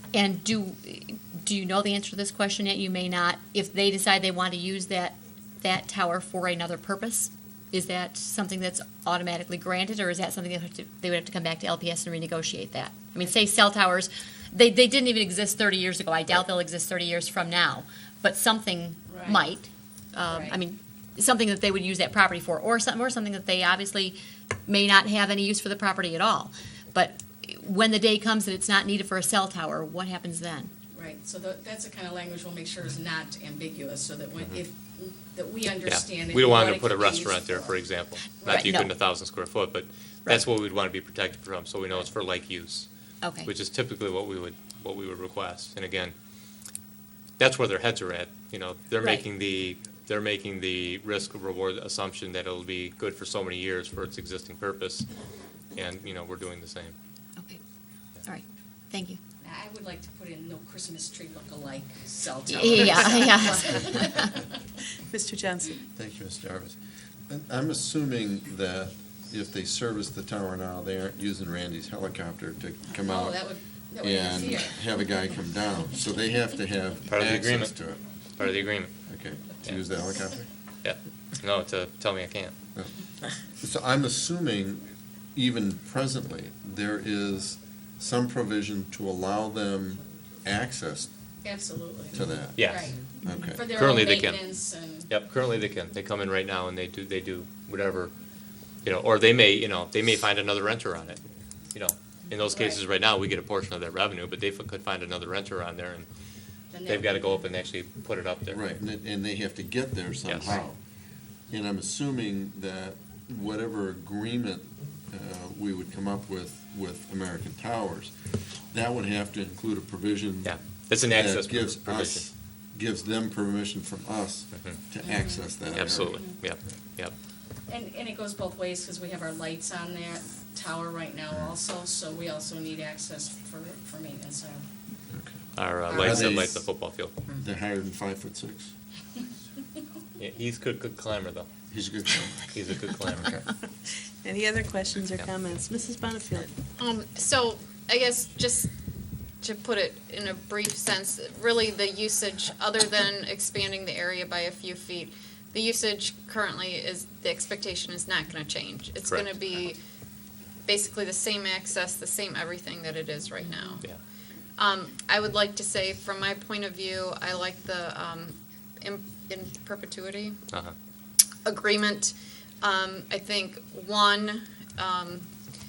and do, do you know the answer to this question yet? You may not. If they decide they want to use that, that tower for another purpose, is that something that's automatically granted, or is that something they have to, they would have to come back to LPS and renegotiate that? I mean, say cell towers, they, they didn't even exist thirty years ago. I doubt they'll exist thirty years from now, but something Right. might. um, I Right. mean, something that they would use that property for, or something, or something that they obviously may not have any use for the property at all. But when the day comes that it's not needed for a cell tower, what happens then? Right, so tha- that's the kind of language we'll make sure is not ambiguous, so that when, if, that we understand. it Mm-hmm. We don't and want what to put a can be used restaurant there, for example. Not Right, to equal no. a thousand square foot, but that's what we'd want to be protected from, so we know it's for like use, Okay, which is typically what we would, what we would request. And again, that's where their heads are at, you know, they're Right. making the, they're making the risk reward assumption that it'll be good for so many years for its existing purpose. And, you know, we're doing the same. okay, all right, thank you. Now, I would like to put in no Christmas tree look-alike cell Yeah, tower. yeah, Mr. Johnson. Thank you, Ms. Jarvis. And I'm assuming that if they service the tower now, they aren't using Randy's helicopter to come Oh, out that would, that would and be easier. have a guy come down. So they have to have Part of the access agreement. to it. Part of the agreement. Okay, to Yeah. use the helicopter? Yeah. No, to tell me I can't. So I'm assuming even presently, there is some provision to allow them access Absolutely. to that. Yes. Right. For Okay, their own Currently, they can. maintenance and. Yep, currently they can. They come in right now and they do, they do whatever, you know, or they may, you know, they may find another renter on it. You know, in those cases, Right. right now, we get a portion of that revenue, but they f- could find another renter on there and then they've that- got to go up and actually put it up there. right, and, it- and they have to get there somehow. And I'm assuming that whatever agreement, uh, we would come up with, with American Towers, that would have to include a provision Yeah, it's an access that pro- gives provision. us, gives them permission from us to access that area. Mm-hmm. Absolutely, yep, yep. Mm-hmm. And, and it goes both ways, because we have our lights on that tower right now also, so we also need access for, for maintenance. so. Okay. Our uh, Are lights that these- light the football field. They're higher than five foot six? Yeah, he's good, good climber though. He's a good guy. He's a good climber. Any other questions or Yeah. comments? Mrs. Bonnefield. Um, so I guess just to put it in a brief sense, really the usage, other than expanding the area by a few feet, the usage currently is, the expectation is not gonna change. It's gonna Correct. be basically the same access, the same everything that it is right now. Yeah. Um, I would like to say, from my point of view, I like the, um, in, in perpetuity Uh-huh. agreement. Um, I think, one, um,